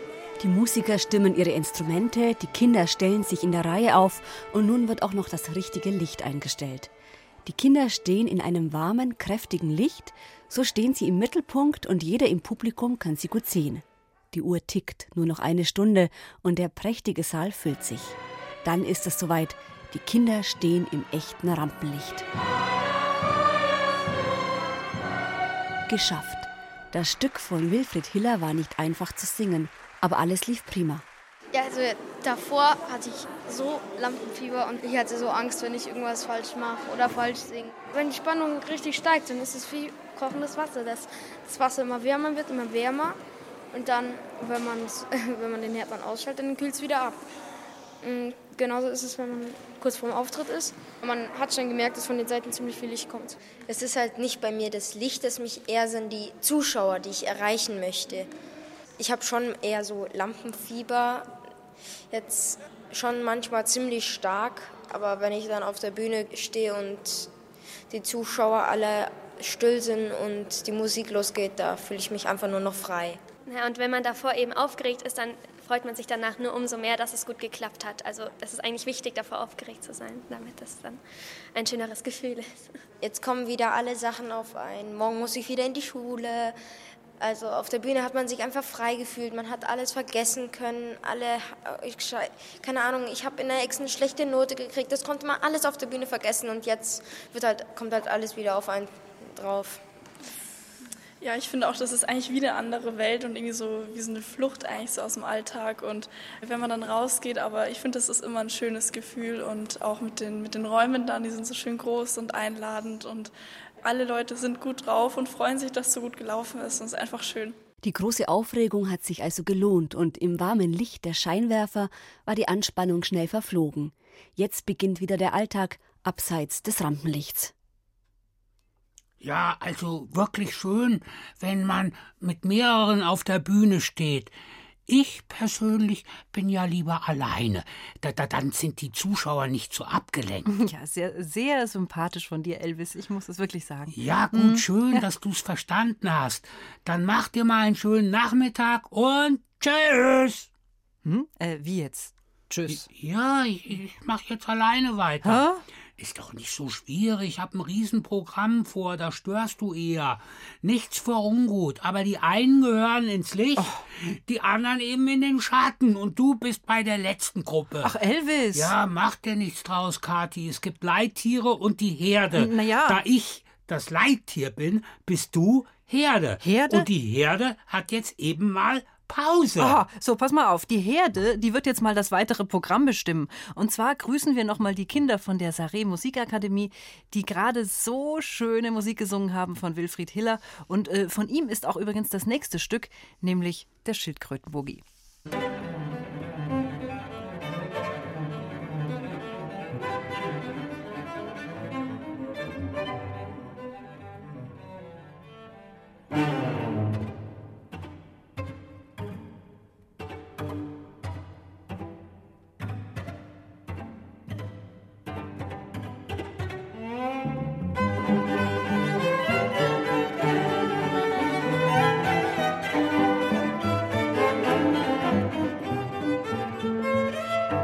Die Musiker stimmen ihre Instrumente, die Kinder stellen sich in der Reihe auf und nun wird auch noch das richtige Licht eingestellt. Die Kinder stehen in einem warmen, kräftigen Licht, so stehen sie im Mittelpunkt und jeder im Publikum kann sie gut sehen. Die Uhr tickt, nur noch eine Stunde und der prächtige Saal füllt sich. Dann ist es soweit, die Kinder stehen im echten Rampenlicht. Geschafft. Das Stück von Wilfried Hiller war nicht einfach zu singen, aber alles lief prima. Ja, also davor hatte ich so Lampenfieber und ich hatte so Angst, wenn ich irgendwas falsch mache oder falsch singe. Wenn die Spannung richtig steigt, dann ist es wie kochendes Wasser. Das, das Wasser immer wärmer wird, immer wärmer. Und dann, wenn, wenn man den Herd dann ausschaltet, dann kühlt es wieder ab. Und genauso ist es, wenn man kurz vorm Auftritt ist. Man hat schon gemerkt, dass von den Seiten ziemlich viel Licht kommt. Es ist halt nicht bei mir das Licht, das mich eher sind die Zuschauer, die ich erreichen möchte. Ich habe schon eher so Lampenfieber, jetzt schon manchmal ziemlich stark, aber wenn ich dann auf der Bühne stehe und die Zuschauer alle still sind und die Musik losgeht, da fühle ich mich einfach nur noch frei. Ja, und wenn man davor eben aufgeregt ist, dann freut man sich danach nur umso mehr, dass es gut geklappt hat. Also es ist eigentlich wichtig, davor aufgeregt zu sein, damit das dann ein schöneres Gefühl ist. Jetzt kommen wieder alle Sachen auf ein. Morgen muss ich wieder in die Schule. Also auf der Bühne hat man sich einfach frei gefühlt, man hat alles vergessen können, alle, ich, keine Ahnung, ich habe in der Ex eine schlechte Note gekriegt, das konnte man alles auf der Bühne vergessen. Und jetzt wird halt, kommt halt alles wieder auf einen drauf. Ja, ich finde auch, das ist eigentlich wie eine andere Welt und irgendwie so wie so eine Flucht eigentlich so aus dem Alltag. Und wenn man dann rausgeht, aber ich finde, das ist immer ein schönes Gefühl. Und auch mit den, mit den Räumen dann, die sind so schön groß und einladend. Und alle Leute sind gut drauf und freuen sich, dass es so gut gelaufen ist und es ist einfach schön. Die große Aufregung hat sich also gelohnt und im warmen Licht der Scheinwerfer war die Anspannung schnell verflogen. Jetzt beginnt wieder der Alltag abseits des Rampenlichts. Ja, also wirklich schön, wenn man mit mehreren auf der Bühne steht. Ich persönlich bin ja lieber alleine. Da, da, dann sind die Zuschauer nicht so abgelenkt. Ja, sehr, sehr sympathisch von dir, Elvis. Ich muss es wirklich sagen. Ja, gut, hm. schön, dass du es verstanden hast. Dann mach dir mal einen schönen Nachmittag und tschüss. Hm? Äh, wie jetzt? Tschüss. Ja, ich, ich mach jetzt alleine weiter. Hä? Ist doch nicht so schwierig. Ich habe ein Riesenprogramm vor, da störst du eher. Nichts für ungut, aber die einen gehören ins Licht, oh. die anderen eben in den Schatten und du bist bei der letzten Gruppe. Ach, Elvis. Ja, mach dir nichts draus, Kathi. Es gibt Leittiere und die Herde. Na ja. Da ich das Leittier bin, bist du Herde. Herde? Und die Herde hat jetzt eben mal Pause. Oh, so, pass mal auf. Die Herde, die wird jetzt mal das weitere Programm bestimmen. Und zwar grüßen wir nochmal die Kinder von der Saré Musikakademie, die gerade so schöne Musik gesungen haben von Wilfried Hiller. Und äh, von ihm ist auch übrigens das nächste Stück, nämlich der Schildkrötenboogie. Hey,